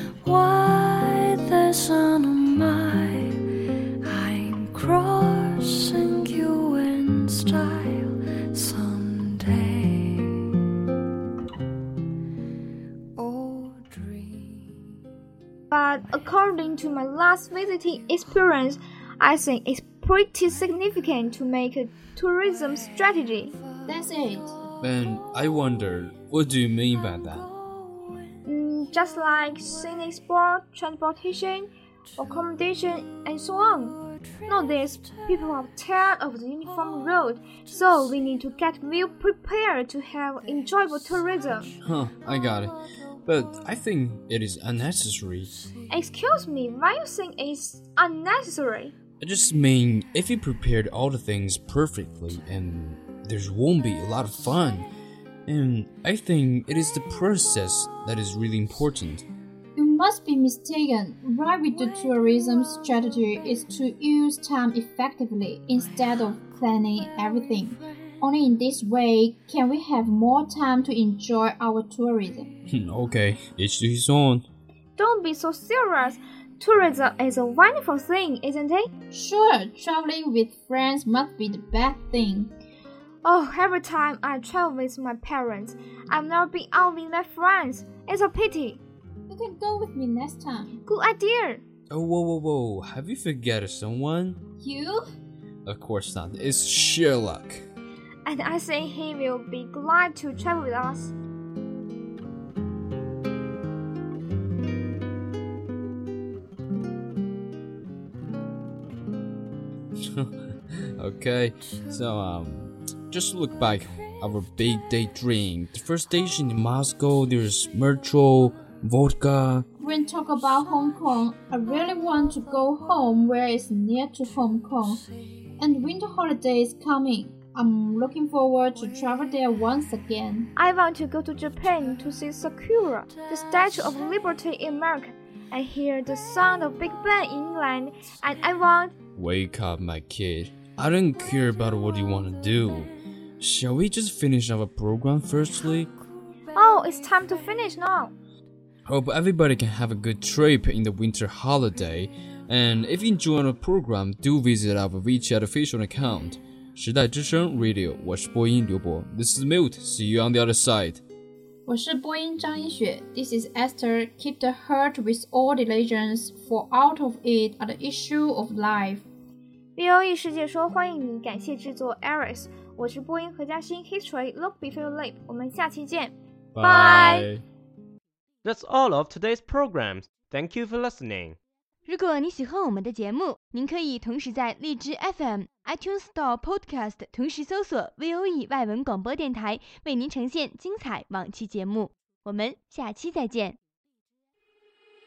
why there's on my I'm crossing you in style someday oh But according to my last visiting experience, I think it's pretty significant to make a tourism strategy. That's it. And I wonder, what do you mean by that? Mm, just like scenic sport, transportation, accommodation, and so on. Nowadays, people are tired of the uniform road, so we need to get well prepared to have enjoyable tourism. Huh, I got it. But I think it is unnecessary. Excuse me, why you think it's unnecessary? I just mean, if you prepared all the things perfectly, and there won't be a lot of fun. And I think it is the process that is really important. You must be mistaken. Right with the tourism strategy is to use time effectively instead of planning everything. Only in this way can we have more time to enjoy our tourism. Hmm, okay, each to his own. Don't be so serious. Tourism is a wonderful thing, isn't it? Sure, traveling with friends must be the best thing. Oh, every time I travel with my parents, I've never been out with their friends. It's a pity. You can go with me next time. Good idea. Oh, whoa, whoa, whoa, have you forgotten someone? You? Of course not, it's Sherlock. And I think he will be glad to travel with us. Okay, so, um, just look back. Our big day drink. The first station in Moscow, there's Metro, vodka. When talk about Hong Kong, I really want to go home where it's near to Hong Kong. And winter holiday is coming. I'm looking forward to travel there once again. I want to go to Japan to see Sakura, the Statue of Liberty in America, and hear the sound of Big Ben in England. And I want. Wake up, my kid. I don't care about what you want to do. Shall we just finish our program firstly? Oh, it's time to finish now. Hope everybody can have a good trip in the winter holiday. And if you enjoy our program, do visit our WeChat official account. 时代之声 Radio，我是播音刘博。This is Mute. See you on the other side. 我是播音张一雪。This is Esther. Keep the heart with all diligence, for out of it are the issue of life. BOE 世界说，欢迎你，感谢制作 Eris，我是播音何嘉欣，History Look Before You Leap，我们下期见，Bye。That's all of today's programs. Thank you for listening. 如果你喜欢我们的节目，您可以同时在荔枝 FM、iTunes Store、Podcast 同时搜索 VOE 外文广播电台，为您呈现精彩往期节目。我们下期再见。